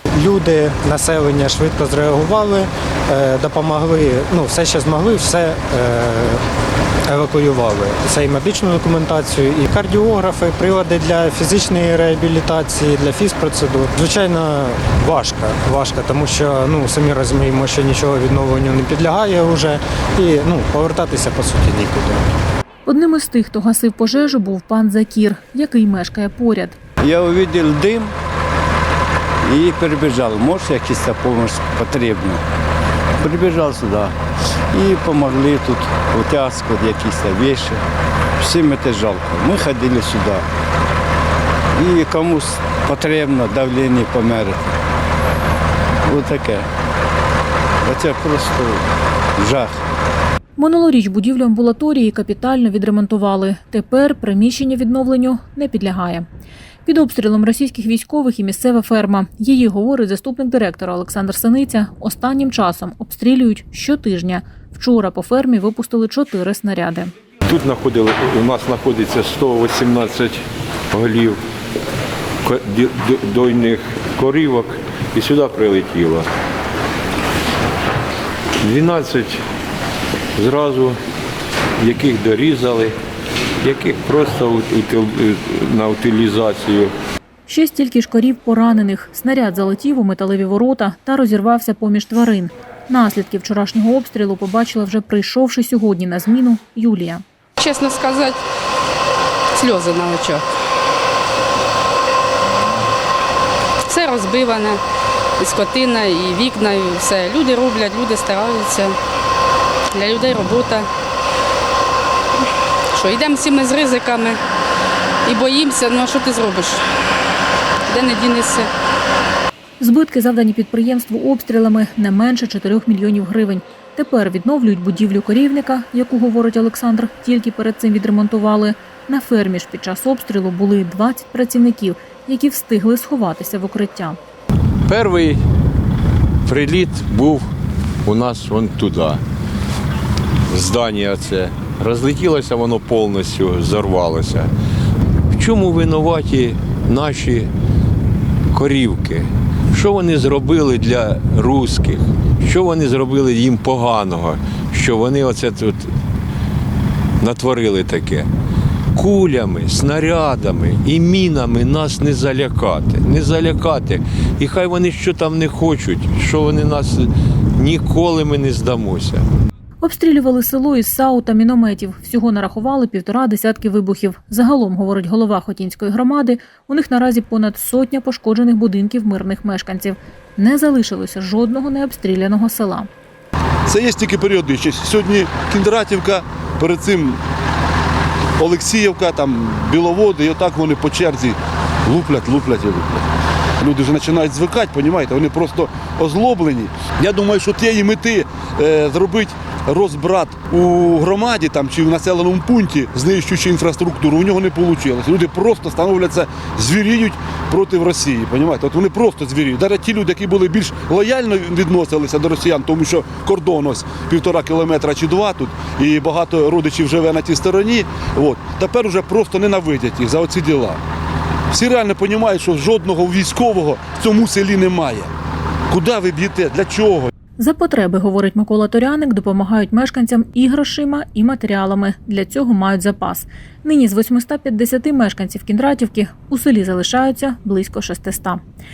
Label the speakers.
Speaker 1: Люди, населення швидко зреагували, е, допомогли, ну все, що змогли, все е, евакуювали. Це і медичну документацію, і кардіографи, прилади для фізичної реабілітації, для фізпроцедур. Звичайно, важко, важко, тому що ну самі розуміємо, що нічого відновленню не підлягає вже, і ну повертатися по суті нікуди.
Speaker 2: Одним із тих, хто гасив пожежу, був пан Закір, який мешкає поряд.
Speaker 3: Я увидел дым и прибежал. Может, якась помощь потрібна. Прибежал сюда. І помогли тут утязку, якісь вещи. Всім це жалко. Ми ходили сюди. І комусь потрібно давлення померити. Ось таке. Це просто жах.
Speaker 2: Минулоріч будівлю амбулаторії капітально відремонтували. Тепер приміщення відновленню не підлягає. Під обстрілом російських військових і місцева ферма. Її говорить заступник директора Олександр Синиця. Останнім часом обстрілюють щотижня. Вчора по фермі випустили чотири снаряди.
Speaker 4: Тут знаходили, у нас знаходиться 118 голів дойних корівок і сюди прилетіло. 12 зразу, яких дорізали, яких просто на утилізацію.
Speaker 2: Ще стільки ж корів поранених. Снаряд залетів у металеві ворота та розірвався поміж тварин. Наслідки вчорашнього обстрілу побачила вже прийшовши сьогодні на зміну Юлія.
Speaker 5: Чесно сказати, сльози на очах. Все розбиване, і скотина, і вікна, і все. Люди роблять, люди стараються. Для людей робота. Що, йдемо всі ми з ризиками і боїмося, ну а що ти зробиш? Де не дінешся?
Speaker 2: Збитки, завдані підприємству обстрілами, не менше 4 мільйонів гривень. Тепер відновлюють будівлю корівника, яку, говорить Олександр, тільки перед цим відремонтували. На фермі ж під час обстрілу були 20 працівників, які встигли сховатися в укриття.
Speaker 4: Перший приліт був у нас вон туди. Здання це. Розлетілося воно повністю, зорвалося. В чому винуваті наші корівки? Що вони зробили для русських? Що вони зробили їм поганого? Що вони оце тут натворили таке? Кулями, снарядами і мінами нас не залякати. Не залякати. І хай вони що там не хочуть, що вони нас ніколи ми не здамося.
Speaker 2: Обстрілювали село із САУ та мінометів. Всього нарахували півтора десятки вибухів. Загалом, говорить голова Хотінської громади, у них наразі понад сотня пошкоджених будинків мирних мешканців. Не залишилося жодного необстріляного села.
Speaker 6: Це є тільки періодичність. Сьогодні Кіндратівка, перед цим Олексіївка, там Біловоди, і отак вони по черзі луплять, луплять і луплять. Люди вже починають звикати, розумієте, вони просто озлоблені. Я думаю, що тієї мети е, зробити розбрат у громаді там, чи в населеному пункті, знищуючи інфраструктуру, у нього не вийшло. Люди просто становляться, звіріють проти Росії. Розумієте? От вони просто звіріють. Навіть ті люди, які були більш лояльно відносилися до росіян, тому що кордон ось півтора кілометра чи два тут, і багато родичів живе на тій стороні. От. Тепер вже просто ненавидять їх за оці діла. Всі реально розуміють, що жодного військового в цьому селі немає. Куди ви б'єте? Для чого?
Speaker 2: За потреби, говорить Микола Торяник, допомагають мешканцям і грошима, і матеріалами. Для цього мають запас. Нині з 850 мешканців Кіндратівки у селі залишаються близько 600.